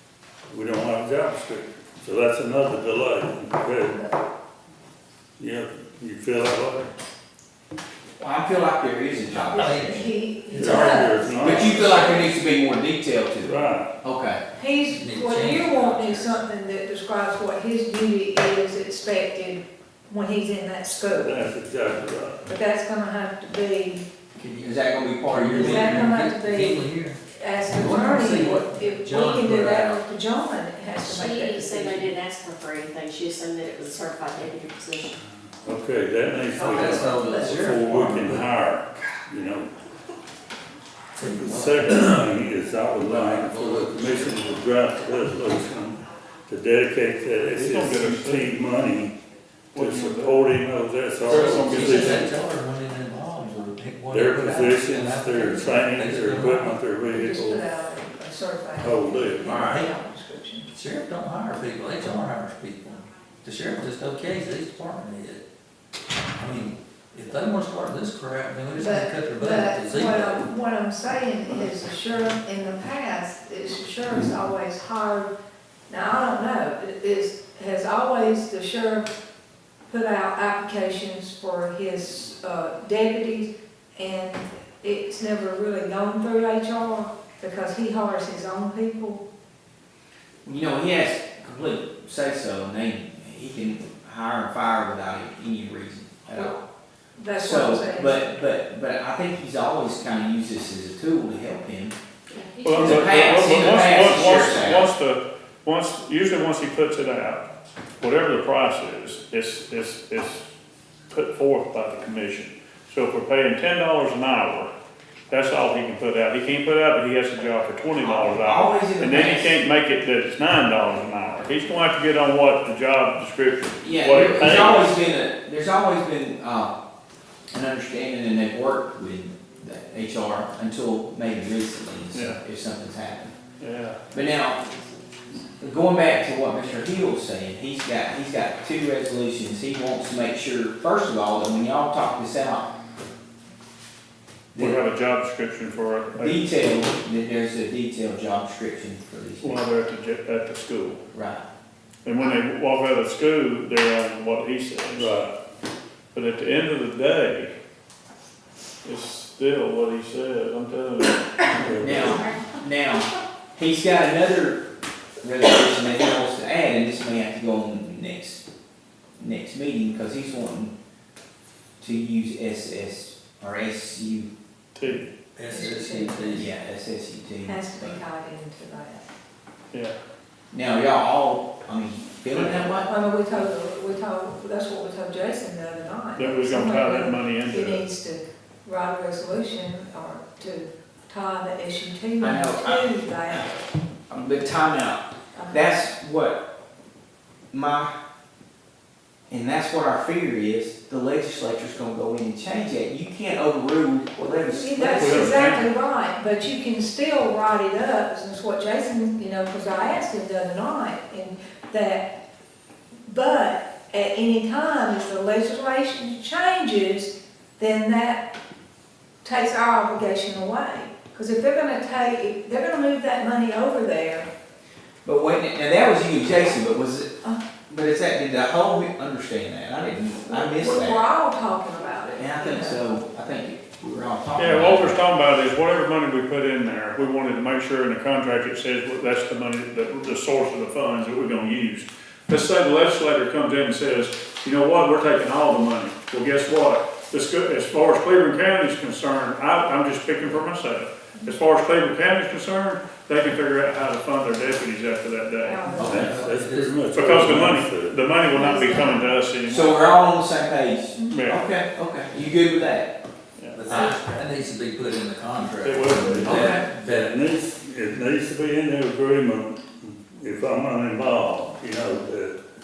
we don't have a job description. So that's another delay. Okay. Yeah, you feel that way? Well, I feel like there is a job description, He, he It's argued, does. it's not. but you feel like there needs to be more detail to it. Right, Okay, He's, what you're wanting is something that describes what his duty is expected when he's in that school. that's exactly right. But that's gonna have to be, Can you- is that gonna be part of your Is meeting? that gonna have to Get be, people here. ask the Well, I don't see attorney, what if we John can do put that out. or if John has to make that She said they decision. didn't ask her for anything, she assumed that it was certified deputy position. Okay, that needs to Oh, that's be all that's your. before we can hire, you know. The second thing is I would like for the commission to draft a resolution to dedicate that SST money to supporting of this That organization. charter went in involved or pick one. Their positions, their training, their equipment, their Just put vehicles, out a certified. Oh, whole deal. All right. Job description. The Sheriff don't hire people, HR hires people. The sheriff just okays these department head. I mean, if they wanna start this crap, then we just gotta cut their But budget to what zero. I'm, what I'm saying is the sheriff, in the past, is the sheriff's always hired, now, I don't know, is, has always the sheriff put out applications for his uh, deputies, and it's never really gone through HR, because he hires his own people. You know, he has complete say-so, and they, he can hire and fire without any reason at all. That's what I'm So, saying. but, but, but I think he's always kind of used this as a tool to help him. well, In but, the but- past, in the but past, sure. once, once, once the, once, usually once he puts it out, whatever the price is, it's, it's, it's put forth by the commission. So if we're paying ten dollars an hour, that's all he can put out, he can't put out that he has a job for twenty dollars an hour. Always in the And then he past. can't make it that it's nine dollars an hour, he's gonna have to get on what the job description, Yeah, Well, there- hey. there's always been a, there's always been, uh, an understanding and they've worked with the HR until maybe recently, if some- if something's happened. yeah. But now, going back to what Mr. Hill's saying, he's got, he's got two resolutions, he wants to make sure, first of all, that when y'all talk this out, We that have a job description for, a- a- detail, that there's a detailed job description for these people, while they're at the, j- at the school. right? And when they walk out of school, they're on what he says. Right. But at the end of the day, it's still what he said, I'm telling you. Now, now, he's got another resolution that he wants to add, and this may have to go on the next, next meeting, because he's wanting to use SS, or SU, T, SSCT. yeah, SSUT. Has to be tied into that. yeah. Now, y'all all, I mean, feeling that way? I mean, we told, we told, that's what we told Jason the other night. That was gonna tie that money He into it. needs to write a resolution or to tie the SUT money I know, I- to that. Um, But time out, I mean, that's what my, and that's what our fear is, the legislature's gonna go in and change that, you can't overrule what See, legis- that's Well, exactly right, but you can still write it up, and it's what Jason, you know, because I asked him the other night, and that, but at any time, if the legislation changes, then that takes our obligation away. Because if they're gonna take, if they're gonna move that money over there, But wait, now that was you, Jason, but was it, Uh. but it's that, did the whole, we understand that, I didn't, I missed we're that. all talking about it. And I think so, I think we were all talking Yeah, what about we're it. talking about is whatever money we put in there, we wanted to make sure in the contract it says what- that's the money, the, the source of the funds that we're gonna use. Let's say the legislator comes in and says, you know what, we're taking all the money. Well, guess what? As, go- as far as Cleveland County is concerned, I, I'm just picking for myself. As far as Cleveland County is concerned, they can figure out how to fund their deputies after that day. Now, That's, that's pretty much. Because the what I money, said. the money will not be coming to us anymore. So we're all on the same page? Yeah, Okay, okay, you good with that? But that, that needs to be put in the contract. It will. That- that It needs, it needs to be in the agreement, if I'm not involved, you know, that